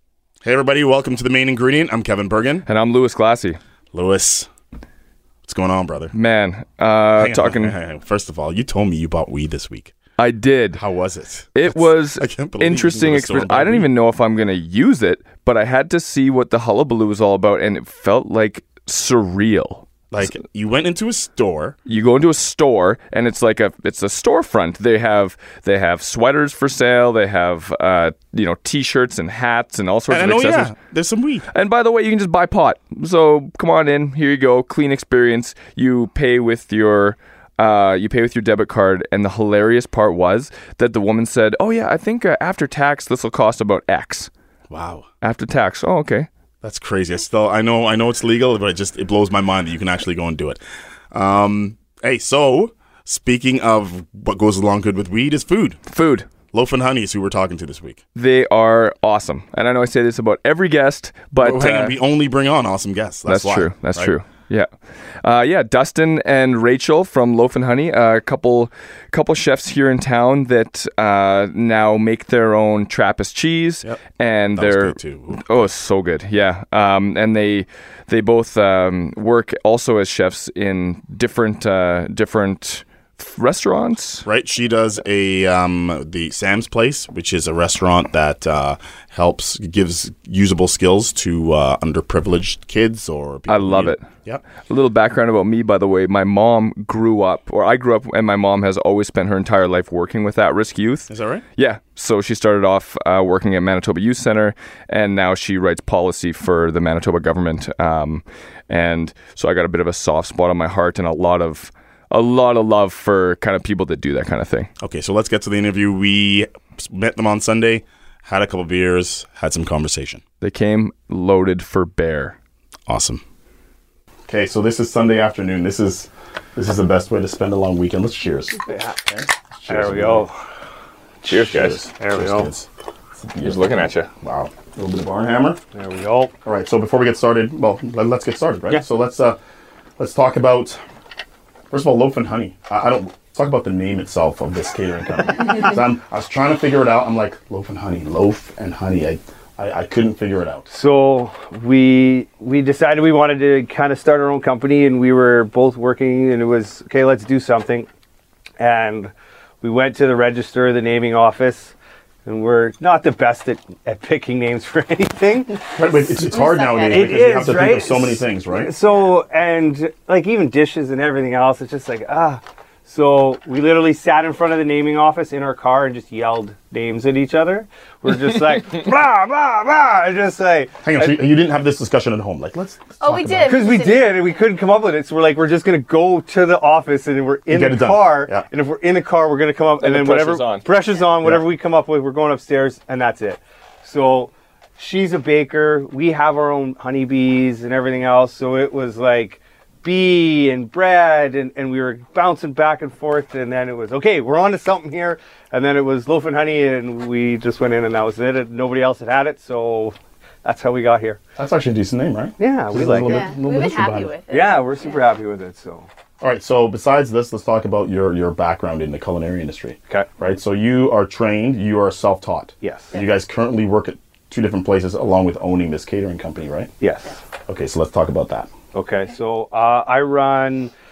everybody, welcome to the main ingredient. I'm Kevin Bergen. And I'm Lewis Glassy. Lewis, what's going on, brother? Man, Hang uh, on, talking. hang on, hang on. First of all, you told me you bought weed this week. I did. How was it? It was I can't believe you interesting were still experience. on I don't weed. even know if I'm going to use it, but I had to see what the hullabaloo was all about, and it felt like surreal. Like, you went into a store. You go into a store, and it's like a it's a storefront. They have they have sweaters for sale. They have uh, you know t-shirts and hats and all sorts And of oh, accessories. yeah, there's some weed. And by the way, you can just buy pot. So come on in. Here you go. Clean experience. You pay with your. Uh, you pay with your debit card, and the hilarious part was that the woman said, "Oh yeah, I think uh, after tax this will cost about X." Wow. After tax, oh okay. That's crazy. I still, I know, I know it's legal, but it just it blows my mind that you can actually go and do it. Um, hey, so speaking of what goes along good with weed is food. Food. Loaf and Honey is who we're talking to this week. They are awesome, and I know I say this about every guest, but Oh, hang on, uh, we only bring on awesome guests. That's, That's, why, true. That's right? true. Yeah, uh, yeah. Dustin and Rachel from Loaf and Honey, uh, a couple, couple chefs here in town that uh, now make their own Trappist cheese, Yep. and That was they're good too. oh, it's so good. Yeah, um, and they they both um, work also as chefs in different uh, different restaurants. right? She does a um, the Sam's Place, which is a restaurant that uh, helps gives usable skills to uh, underprivileged kids or. People I love it. Yep. A little background about me, by the way. My mom grew up, or I grew up, and my mom has always spent her entire life working with at-risk youth. Is that right? Yeah. So she started off uh, working at Manitoba Youth Center, and now she writes policy for the Manitoba government. Um, and so I got a bit of a soft spot on my heart and a lot of a lot of love for kind of people that do that kind of thing. Okay, so let's get to the interview. We met them on Sunday, had a couple beers, had some conversation. They came loaded for bear. Awesome. Okay, so this is Sunday afternoon. This is this is the best way to spend a long weekend. Let's cheers. There we go. Cheers, guys. There we go. He's looking at you. Wow. A little bit of barn hammer. There we go. All right. So before we get started, well, let, us get started, right? Yeah. So let's uh, let's talk about first of all, loaf and honey. I, I don't talk about the name itself of this catering company. 'Cause I'm, I was trying to figure it out. I'm like loaf and honey, loaf and honey. I I, I couldn't figure it out. So we we decided we wanted to kind of start our own company, and we were both working, and it was okay. Let's do something, and we went to the register, the naming office, and we're not the best at, at picking names for anything. Right, but it's, it's hard Who's that nowadays guy? because you have to think of so many things, right? So and like even dishes and everything else, it's just like ah. So we literally sat in front of the naming office in our car and just yelled names at each other. We're just like blah blah blah, and just like Hang on, so you, you didn't have this discussion at home. Like, let's, let's Oh, we talk about it. did. because we did and we couldn't come up with it. So we're like we're just gonna go to the office and we're in get the it done. car. Yeah. And if we're in the car, we're gonna come up and, Then then the pressure's whatever on. pressure's on, whatever we come up with, we're going upstairs and that's it. So she's a baker. We have our own honeybees and everything else. So it was like bee and bread and, and we were bouncing back and forth and then it was okay we're on to something here and then it was loaf and honey and we just went in and that was it and nobody else had had it so that's how we got here That's actually a decent name, right? yeah we There's a like it. little Yeah, bit- we little were bit of happy survival. with it. Yeah, we're super happy with it. So All right. So besides this, let's talk about your your background in the culinary industry. Okay. Right. So you are trained. You are self taught. Yes. You guys currently work at two different places, along with owning this catering company, right? yes. Okay. So let's talk about that. Okay. So uh, I run